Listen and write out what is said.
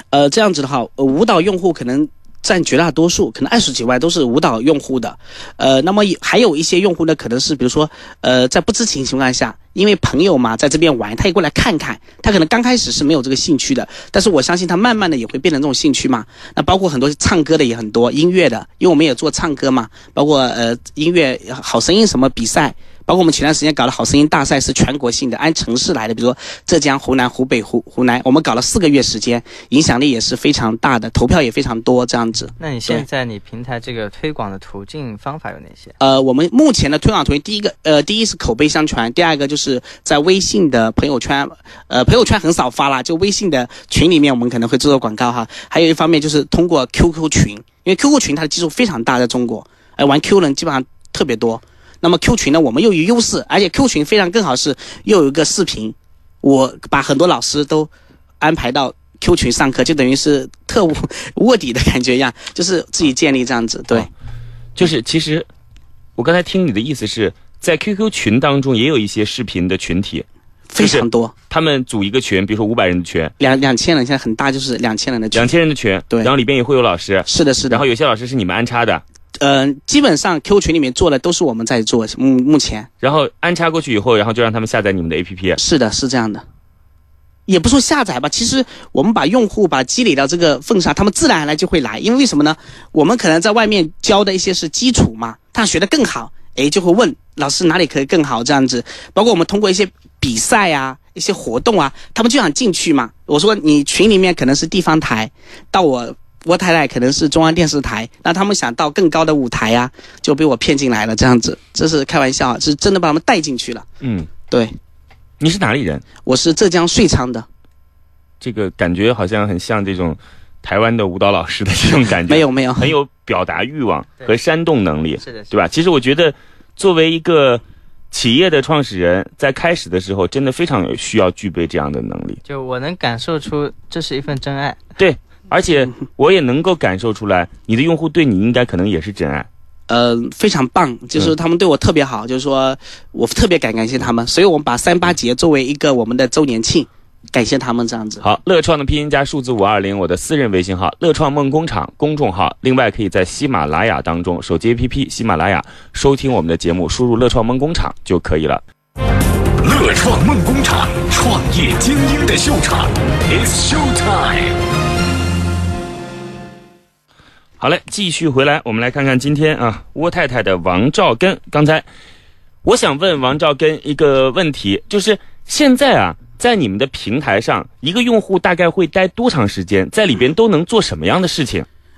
呃，这样子的话，呃舞蹈用户可能占绝大多数，可能二十几万都是舞蹈用户的。呃，那么也还有一些用户呢，可能是比如说，呃，在不知情情况下，因为朋友嘛在这边玩，他也过来看看，他可能刚开始是没有这个兴趣的，但是我相信他慢慢的也会变成这种兴趣嘛。那包括很多唱歌的也很多，音乐的，因为我们也做唱歌嘛，包括呃音乐好声音什么比赛。包括我们前段时间搞的好声音大赛是全国性的，按城市来的，比如说浙江、湖南、湖北、湖湖南，我们搞了四个月时间，影响力也是非常大的，投票也非常多，这样子。那你现在你平台这个推广的途径方法有哪些？呃，我们目前的推广途径，第一个，呃，第一是口碑相传，第二个就是在微信的朋友圈，呃，朋友圈很少发啦，就微信的群里面，我们可能会做做广告哈。还有一方面就是通过 QQ 群，因为 QQ 群它的基数非常大，在中国，呃，玩 Q 人基本上特别多。那么 Q 群呢，我们又有优势，而且 Q 群非常更好是又有一个视频，我把很多老师都安排到 Q 群上课，就等于是特务 卧底的感觉一样，就是自己建立这样子，对。就是其实我刚才听你的意思是在 QQ 群当中也有一些视频的群体，非常多，他们组一个群，比如说五百人的群，两两千人现在很大，就是两千人的群两。千人的群，对然后里边也会有老师，是的，是的。然后有些老师是你们安插的，呃，基本上 Q 群里面做的都是我们在做，目目前然后安插过去以后，然后就让他们下载你们的 APP。是的，是这样的。也不说下载吧，其实我们把用户把积累到这个份上，他们自然而然就会来。因为为什么呢？我们可能在外面教的一些是基础嘛，他学的更好，诶，就会问老师哪里可以更好这样子。包括我们通过一些比赛啊、一些活动啊，他们就想进去嘛。我说你群里面可能是地方台，到我我太太可能是中央电视台，那他们想到更高的舞台呀、就被我骗进来了这样子。这是开玩笑啊，是真的把他们带进去了。嗯，对，你是哪里人？我是浙江遂昌的。这个感觉好像很像这种台湾的舞蹈老师的这种感觉，没有没有，很有表达欲望对和煽动能力，是的，是对吧？其实我觉得，作为一个企业的创始人，在开始的时候，真的非常有需要具备这样的能力。就我能感受出这是一份真爱。而且我也能够感受出来，你的用户对你应该可能也是真爱。呃，非常棒，就是他们对我特别好，就是说我特别感感谢他们，所以我们把三八节作为一个我们的周年庆，感谢他们这样子。好，乐创的拼音加数字五二零，我的私人微信号乐创梦工厂公众号，另外可以在喜马拉雅当中手机 APP 喜马拉雅收听我们的节目，输入乐创梦工厂就可以了。乐创梦工厂，创业精英的秀场，It's Show Time。好嘞，继续回来，我们来看看今天啊，窝太太的王兆根。刚才我想问王兆根一个问题，就是现在啊，在你们的平台上，一个用户大概会待多长时间，在里边都能做什么样的事情？